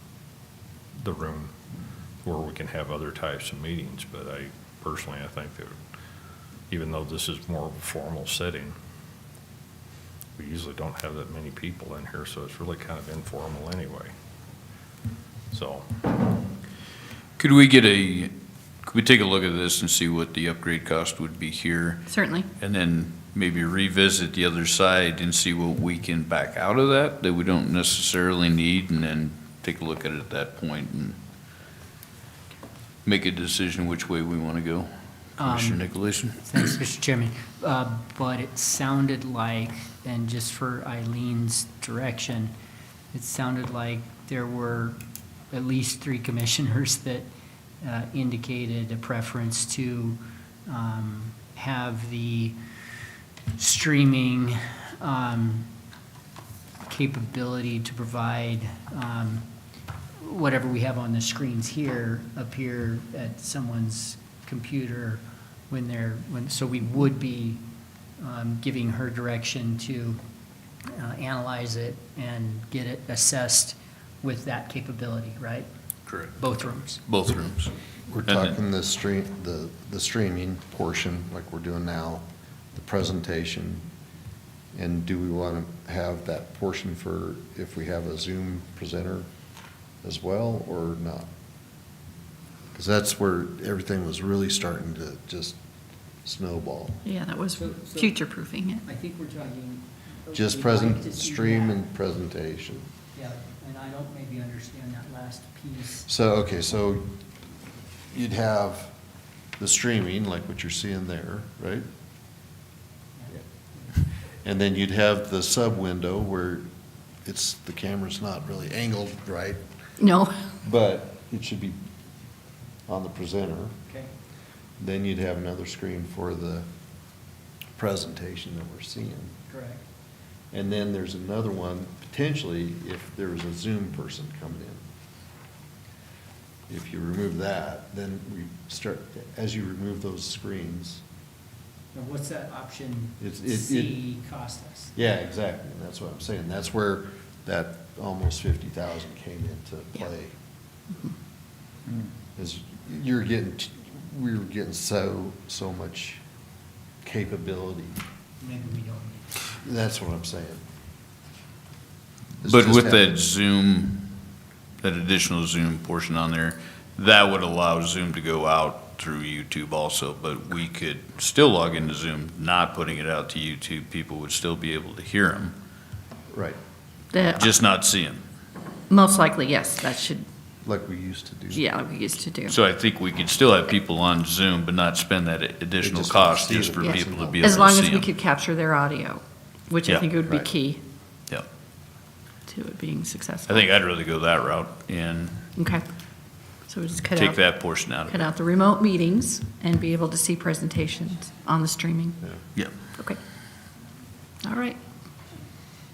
the room where we can have other types of meetings, but I personally, I think that even though this is more of a formal setting, we usually don't have that many people in here, so it's really kind of informal anyway. So, Could we get a, could we take a look at this and see what the upgrade cost would be here? Certainly. And then maybe revisit the other side and see what we can back out of that, that we don't necessarily need, and then take a look at it at that point and make a decision which way we want to go. Commissioner Nicolason? Thanks, Mr. Chairman. Uh, But it sounded like, and just for Eileen's direction, it sounded like there were at least three commissioners that uh, indicated a preference to um, have the streaming um, capability to provide um, whatever we have on the screens here appear at someone's computer when they're, when, so we would be um, giving her direction to uh, analyze it and get it assessed with that capability, right? Correct. Both rooms. Both rooms. We're And then- talking the stream, the, the streaming portion, like we're doing now, the presentation. And do we want to have that portion for if we have a Zoom presenter as well or not? Because that's where everything was really starting to just snowball. Yeah, that was So- so- future-proofing it. I think we're talking. Just present, stream and presentation. Yeah, and I don't maybe understand that last piece. So, okay, so you'd have the streaming, like what you're seeing there, right? And then you'd have the sub-window where it's, the camera's not really angled right, No, but it should be on the presenter. Okay. Then you'd have another screen for the presentation that we're seeing. Correct. And then there's another one, potentially, if there was a Zoom person coming in. If you remove that, then we start, as you remove those screens, Now, what's that option It's- it- it- C cost us? yeah, exactly, and that's what I'm saying, that's where that almost fifty thousand came into Yeah. play. Mm-hmm. Is you're getting, t- we were getting so, so much capability, Maybe we don't need. it. that's what I'm saying. It's But just with that having- Zoom, that additional Zoom portion on there, that would allow Zoom to go out through YouTube also, but we could still log into Zoom, not putting it out to YouTube. People would still be able to hear them, Right, the, just not see them. most likely, yes, that should, like we used to do. yeah, we used to do. So I think we could still have people on Zoom, but not spend that additional just won't cost see just the for Yeah. people to be able As to long as see we them. could capture their audio, which I Yeah, think would be right. key Yeah. to it being I successful. think I'd rather go that route and Okay. So we just cut take out, that portion out of cut it. out the remote meetings and be able to see presentations on the streaming. Yeah. Okay. All right.